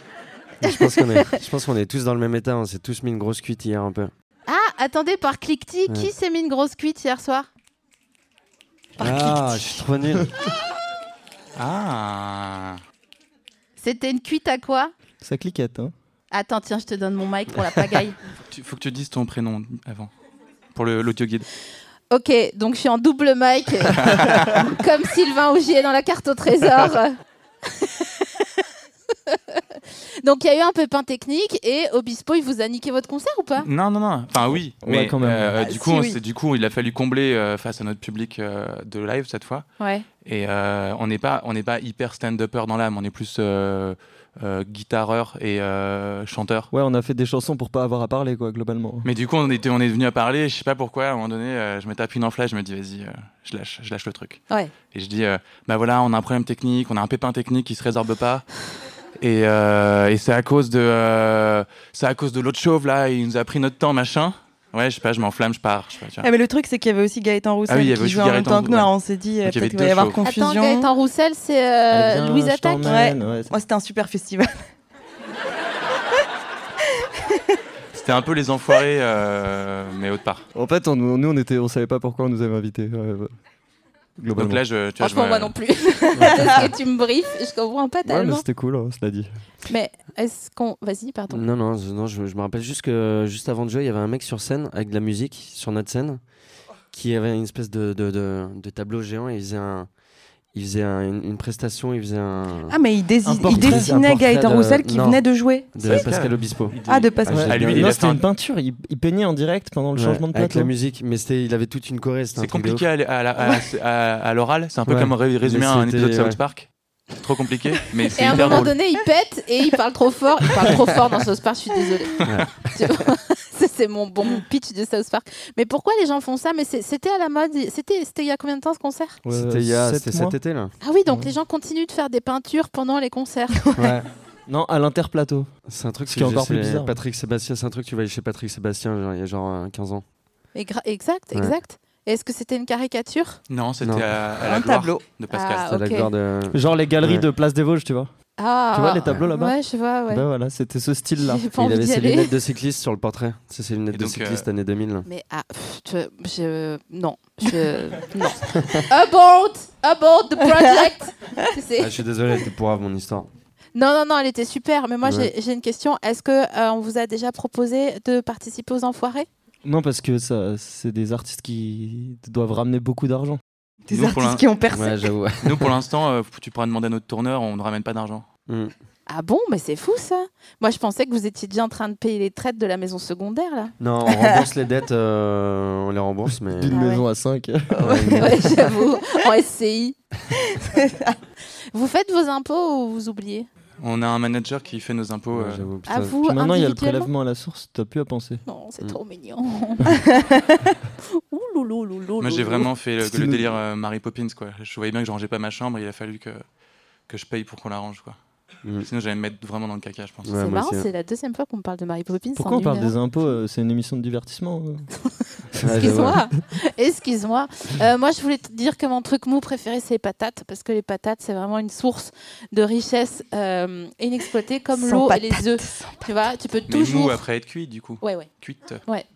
je pense qu'on est, je pense qu'on est tous dans le même état. On s'est tous mis une grosse cuite hier un peu. Ah, attendez, par cliquetis, qui Ouais. s'est mis une grosse cuite hier soir Ah, je suis trop nul. Ah C'était une cuite à quoi Ça cliquette, hein. Attends, tiens, je te donne mon mic pour la pagaille. tu, Faut que tu dises ton prénom avant. Pour le- l'audio guide. ok, donc je suis en double mic, comme Sylvain Augier dans la carte au trésor. donc il y a eu un pépin technique et Obispo, il vous a niqué votre concert ou pas Non, non, non. Enfin, oui. Ouais, mais quand même. euh, Ah, du, si, coup, on oui. s'est- du coup, il a fallu combler euh, face à notre public euh, de live cette fois. Ouais. Et euh, on n'est pas, on n'est pas hyper stand-upper dans l'âme. On est plus euh, euh, guitareur et euh, chanteur. Ouais, on a fait des chansons pour pas avoir à parler, quoi, globalement. Mais du coup, on, était, on est venu à parler. Je sais pas pourquoi. À un moment donné, euh, je me tape une enflée. Je me dis, vas-y, euh, je lâche, je lâche le truc. Ouais. Et je dis, euh, bah voilà, on a un problème technique, on a un pépin technique qui se résorbe pas. Et, euh, et c'est à cause de, euh, c'est à cause de l'autre chauve là. Il nous a pris notre temps, machin. Ouais, je sais pas, je m'enflamme, je pars. Je sais pas, tu vois. Ah, mais le truc, c'est qu'il y avait aussi Gaëtan Roussel Ah oui, il y avait qui aussi jouait en même Gaëtan temps que nous. Roussel. Alors on s'est dit, euh, Donc il y avait peut-être qu'il deux va y avoir shows. confusion. Attends, Gaëtan Roussel, c'est Allez, euh, viens, Louise je Attaque. t'emmène, ouais, c'est- Moi, c'était un super festival. C'était un peu les enfoirés, euh, mais autre part. En fait, on, nous, on était, on savait pas pourquoi on nous avait invités. ouais, ouais. Globalement. Donc là, je, tu vois, je Franchement, me- moi non plus. Parce que tu me briefes, je comprends pas ouais, mais tellement. c'était cool, hein, cela dit. Ah, mais est-ce qu'on. Vas-y, pardon. Non, non, je- non je, je me rappelle juste que juste avant de jouer, il y avait un mec sur scène avec de la musique, sur notre scène, qui avait une espèce de, de, de- de tableau géant et il faisait, un, il faisait un- une, une prestation, il faisait un. Ah, mais il, dési- Un il portrait- un dessinait portrait Gaëtan euh, de- Roussel qui non. venait de jouer. de Si. Pascal Obispo. Ah, de Pascal. Ah, Ah, lui, il non, a fait c'était un- une peinture. Il, il peignait en direct pendant le Ouais, changement de avec plateau. la musique, mais c'était- il avait toute une choré. c'était un C'est truc de compliqué à, la- à la- à la- à- à l'oral. C'est un peu Ouais. comme ré- résumer Mais un c'était- épisode de ouais. South Park. C'est trop compliqué, mais Et c'est à un hyper moment drôle. donné, il pète et il parle trop fort. Il parle trop fort dans South Park, je suis désolée. Tu vois, ça, c'est mon bon pitch de South Park. Mais pourquoi les gens font ça Mais c'est- c'était à la mode. C'était c'était il y a combien de temps ce concert Ouais, C'était il y a- sept c'était mois. cet été là. Ah oui, donc Ouais. les gens continuent de faire des peintures pendant les concerts. Non, à l'interplateau. C'est un truc Ce que qui est j'ai encore plus chez bizarre. Patrick Sébastien, c'est un truc que tu vas aller chez Patrick Sébastien genre, il y a genre euh, 15 ans. Et gra- exact, Ouais. exact. Et Est-ce que c'était une caricature Non, Non. c'était à, à la Un gloire tableau. de Pascal. Ah, C'était la ok. gloire de. Genre les galeries Ouais. de Place des Vosges, tu vois. Ah, Tu vois ah, les tableaux là-bas Ouais, je vois, ouais. Bah voilà, c'était ce style-là. J'ai pas Il envie avait d'y ses aller. lunettes de cycliste sur le portrait. C'est ses lunettes Et de donc, cycliste euh, année 2000. là. Mais ah, pff, tu- je, non, je, non. Abort, abort the project. Tu sais. Ah, je suis désolé, c'était pour mon histoire. Non, non, non, elle était super. Mais moi, Ouais. j'ai- j'ai une question. Est-ce que euh, on vous a déjà proposé de participer aux Enfoirés Non, parce que ça, c'est des artistes qui doivent ramener beaucoup d'argent. Des Nous, pour l'in- artistes qui ont percé. Ouais, j'avoue. Nous, pour l'instant, euh, tu pourras demander à notre tourneur, on ne ramène pas d'argent. Mm. Ah bon, mais c'est fou ça. Moi, je pensais que vous étiez déjà en train de payer les traites de la maison secondaire là. Non, on rembourse les dettes, euh, on les rembourse, mais. D'une Ah ouais. maison à cinq. ouais, j'avoue, en SCI. vous faites vos impôts ou vous oubliez On a un manager qui fait nos impôts. Ouais, euh, j'avoue, À putain. vous, Puis maintenant, il y a le individuellement prélèvement à la source, t'as plus à penser. Non, c'est Mm. trop mignon. Ouh, loulou, loulou, Moi, j'ai loulou. vraiment fait le, C'est le une- délire euh, Mary Poppins, quoi. Je voyais bien que je rangeais pas ma chambre, il a fallu que, que je paye pour qu'on la range, quoi. Mm. Sinon, j'allais me mettre vraiment dans le caca, je pense. Ouais, c'est moi marrant, aussi, c'est la deuxième fois qu'on me parle de Mary Poppins. Pourquoi en on parle une des impôts euh, C'est une émission de divertissement. euh. Ouais, j'avoue. Excuse-moi, excuse-moi. Euh, moi, je voulais te dire que mon truc mou préféré, c'est les patates, parce que les patates, c'est vraiment une source de richesse euh, inexploitée, comme Sans l'eau et les patates, œufs. Tu vois, tu peux Mais nous, toujours. après être cuit, du coup. Ouais, ouais. Cuite. Ouais.